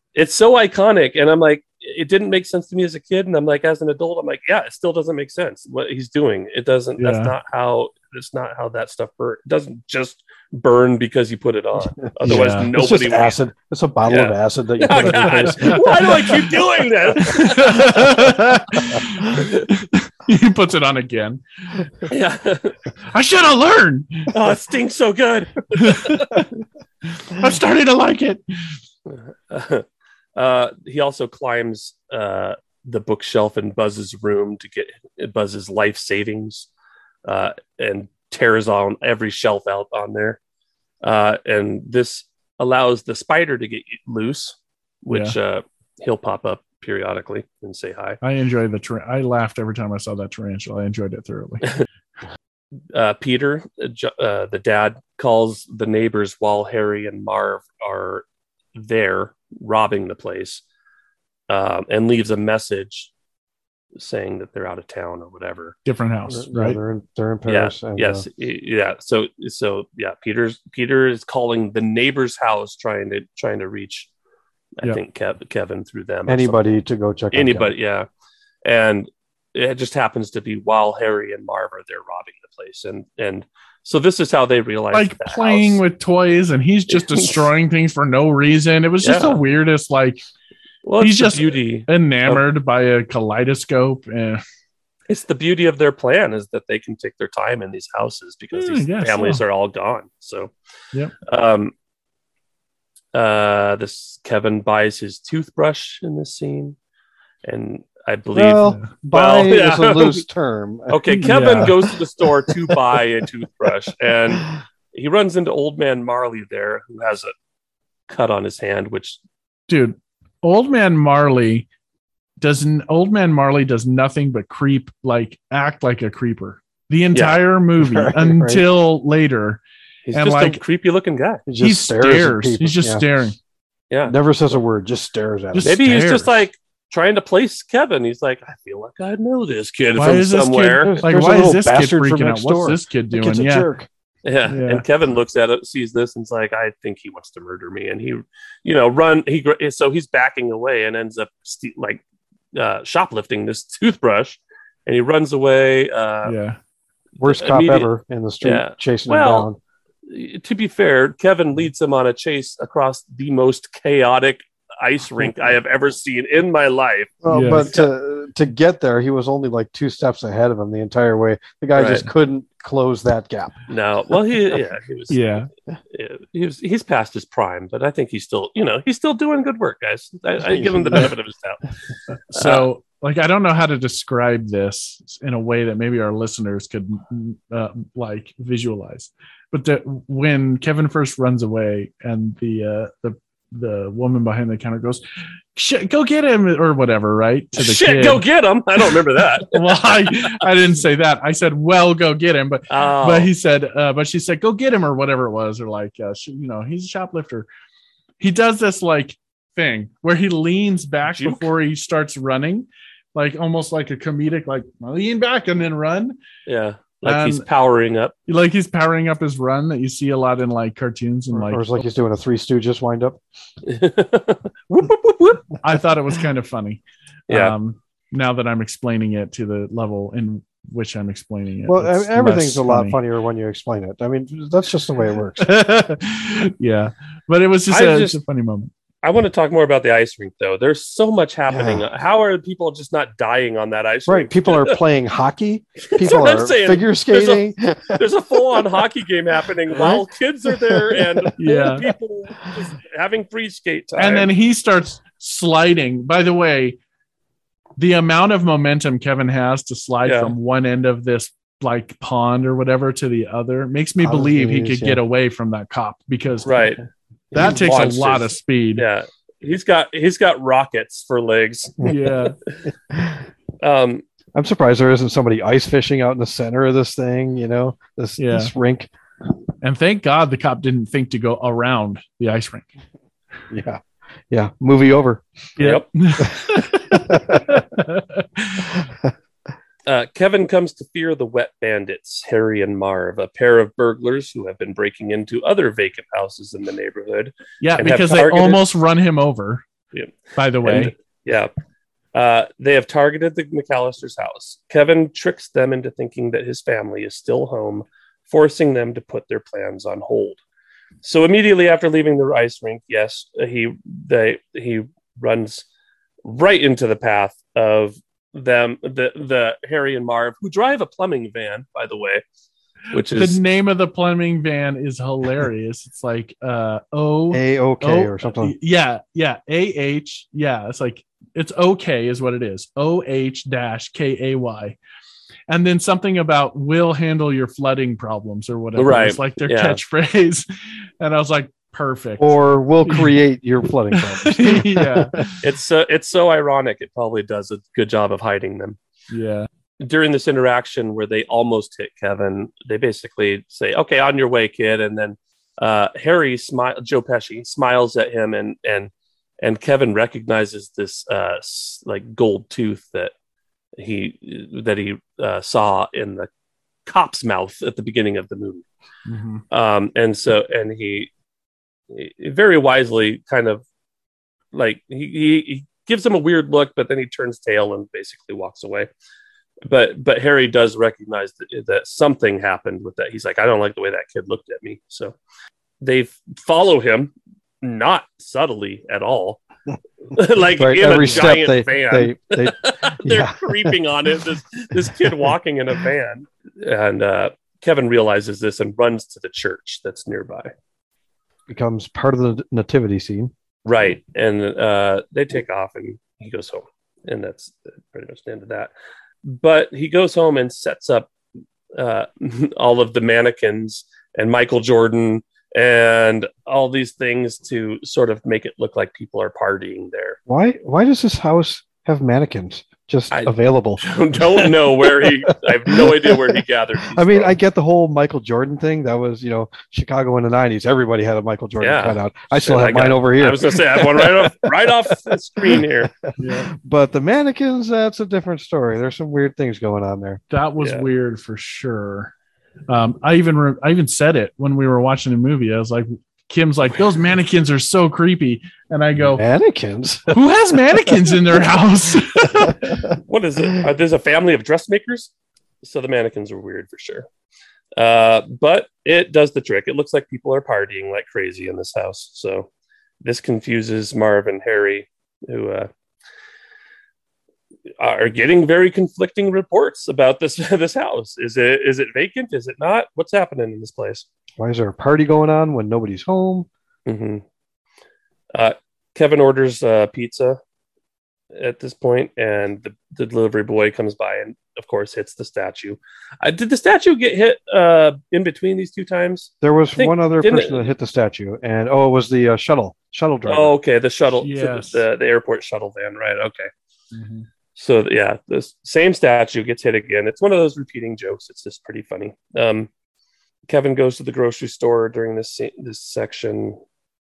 It's so iconic, and I'm like, it didn't make sense to me as a kid, and I'm like, as an adult, I'm like, yeah, it still doesn't make sense what he's doing. It doesn't. Yeah. That's not how. That's not how that stuff burn. It doesn't just burn because you put it on. Otherwise, Yeah. nobody. it's just would- acid. It's a bottle of acid that you Oh, put on your God. face. Why do I keep doing this? he puts it on again. Yeah. I should have learned. oh, it stinks so good. I'm starting to like it. Uh, he also climbs uh, the bookshelf in Buzz's room to get Buzz's life savings uh, and tears on every shelf out on there. Uh, and this allows the spider to get loose, which uh, he'll pop up periodically and say hi. I enjoy the. Tar- I laughed every time I saw that tarantula. I enjoyed it thoroughly. uh, Peter, uh, Ju- uh, the dad, calls the neighbors while Harry and Marv are there robbing the place um, and leaves a message saying that they're out of town or whatever. Different house, Yeah, right? They're in, they're in Paris. and, yes. uh, y- yeah. So, so yeah, Peter's Peter is calling the neighbor's house trying to, trying to reach, I Yeah. think Kev, Kevin through them. or uh, anybody to go check. on anybody yeah and it just happens to be while harry and marv are there robbing the place and and so this is how they realize Like the playing house- with toys, and he's just destroying things for no reason. It was just Yeah. the weirdest, like well it's he's the just- beauty enamored by a kaleidoscope. Eh. it's the beauty of their plan is that they can take their time in these houses because Mm, Yeah, these I guess families so. are all gone so Yep. um uh this kevin buys his toothbrush in this scene and i believe Well, buy Well, yeah. is a loose term. okay kevin Yeah. goes to the store to buy a toothbrush and he runs into old man Marley there, who has a cut on his hand, which dude, old man Marley doesn't. Old man Marley does nothing but creep, like act like a creeper the entire movie Right, right. until later. he's And just like- a creepy looking guy. He he at stares. people. He's just Yeah. staring. Yeah. Never says a word. Just stares at. Just- them. Maybe he's stares. just like trying to place Kevin. He's like, I feel like I know this kid Why from is this kid- somewhere. There's- Like, there's a why is little this kid bastard from freaking out? next What's door. this kid The doing? kid's a yeah, jerk. Yeah. Yeah. And Kevin looks at it, sees this, and's like, I think he wants to murder me. And he, you know, run. He gr- so he's backing away and ends up ste- like uh, shoplifting this toothbrush, and he runs away. Uh, yeah. Worst cop Immediate- ever in the street Yeah. chasing Well, him down. to be fair, Mm-hmm. Kevin leads him on a chase across the most chaotic ice rink I have ever seen in my life. Well, Yes. but to to get there, he was only like two steps ahead of him the entire way. The guy just Right. couldn't close that gap. No, well, he yeah, he was Yeah. he was he's past his prime, but I think he's still you know he's still doing good work, guys. I, I give him the benefit of his doubt. Uh, So, like, I don't know how to describe this in a way that maybe our listeners could uh, like visualize. But the, when Kevin first runs away, and the uh, the the woman behind the counter goes, "Shit, go get him," or whatever, right? To the Shit, kid. go get him! I don't remember that. well, I, I didn't say that. I said, "Well, go get him," but Oh, but he said uh, but she said go get him or whatever it was or like uh, sh- you know he's a shoplifter he does this like thing where he leans back Juke? before he starts running like almost like a comedic like lean back and then run yeah, like he's Um, powering up. like he's powering up his run that you see a lot in like cartoons and Or- like or it's like he's doing a Three Stooges wind up. whoop, whoop, whoop, whoop. i thought it was kind of funny Yeah. um now that i'm explaining it to the level in which i'm explaining it Well, it's I- less everything's a lot funny. funnier when you explain it. I mean, that's just the way it works. yeah but it was just I a, just- just a funny moment I want to talk more about the ice rink though. There's so much happening. How are people just not dying on that ice Right? rink? People are playing hockey. People what I'm are saying. figure a- skating. there's a full-on hockey game happening while kids are there and Yeah. people just having free skate time. and then he starts sliding. By the way, the amount of momentum Kevin has to slide Yeah. from one end of this like pond or whatever to the other makes me Pond of believe he views, could yeah. get away from that cop because right, that He takes launched a lot his- of speed. Yeah, he's got he's got rockets for legs. Yeah. Um, I'm surprised there isn't somebody ice fishing out in the center of this thing. You know, this Yeah. this rink. and thank God the cop didn't think to go around the ice rink. Yeah, yeah. Movie over. Yep. Yep. uh, Kevin comes to fear the wet bandits, Harry and Marv, a pair of burglars who have been breaking into other vacant houses in the neighborhood. yeah, And have because they targeted- almost run him over. Yep. By the way, And- yeah. Uh, they have targeted the McAllister's house. Kevin tricks them into thinking that his family is still home, forcing them to put their plans on hold. So immediately after leaving the ice rink, yes, he they he runs right into the path of them the the Harry and Marv who drive a plumbing van, by the way, which is the name of the plumbing van is hilarious. it's like uh O A Oh, OK or something. Yeah, yeah. A H. Yeah, it's like it's okay is what it is. O H dash K A Y. And then something about will handle your flooding problems or whatever. Right, It's like their yeah. catchphrase. And I was like, perfect. Or will create your flooding problems. yeah. it's so it's so ironic. It probably does a good job of hiding them. Yeah. during this interaction where they almost hit Kevin, they basically say, "Okay, on your way, kid." And then uh, Harry smile, Joe Pesci smiles at him, and and and Kevin recognizes this uh, s- like gold tooth that he that he uh, saw in the cop's mouth at the beginning of the movie Mhm. um, and so and he, he very wisely kind of like he, he he gives him a weird look but then he turns tail and basically walks away but but harry does recognize that, that something happened with that he's like i don't like the way that kid looked at me so they f- follow him not subtly at all like Right, in every a step giant they, van they they they're Yeah. creeping on it. This this kid walking in a van, and uh, Kevin realizes this and runs to the church that's nearby. becomes part of the nativity scene. Right, and uh, they take off, and he goes home, and that's pretty much the end of that. But he goes home and sets up uh, all of the mannequins and Michael Jordan and all these things to sort of make it look like people are partying there. Why why does this house have mannequins just I- available? Don't know where he. I have no idea where he gathered. these I mean, from. I get the whole Michael Jordan thing. That was, you know, Chicago in the '90s. Everybody had a Michael Jordan Yeah. cutout. I still Shit, have I mine got- over here. I was gonna say I have one right off right off the screen here. Yeah. But the mannequins—that's a different story. There's some weird things going on there. That was Yeah. weird for sure. Um, I even re- I even said it when we were watching a movie. I was like, Kim's like, those mannequins are so creepy. And I go, Mannequins. Who has mannequins in their house? What is it? Uh, there's a family of dressmakers, so the mannequins are weird for sure. Uh, but it does the trick. It looks like people are partying like crazy in this house. So this confuses Marv and Harry, who uh, are getting very conflicting reports about this this house. Is it is it vacant? Is it not? What's happening in this place? Why is there a party going on when nobody's home? hmm Uh, Kevin orders uh, pizza at this point, and the, the delivery boy comes by and, of course, hits the statue. Uh, did the statue get hit uh, in between these two times? There was Think- one other didn't person it- that hit the statue, and oh, it was the uh, shuttle shuttle driver. Oh, okay. The shuttle, Yes. the, the airport shuttle van, right? Okay. So yeah, the same statue gets hit again. It's one of those repeating jokes. It's just pretty funny. Um, Kevin goes to the grocery store during this se- this section.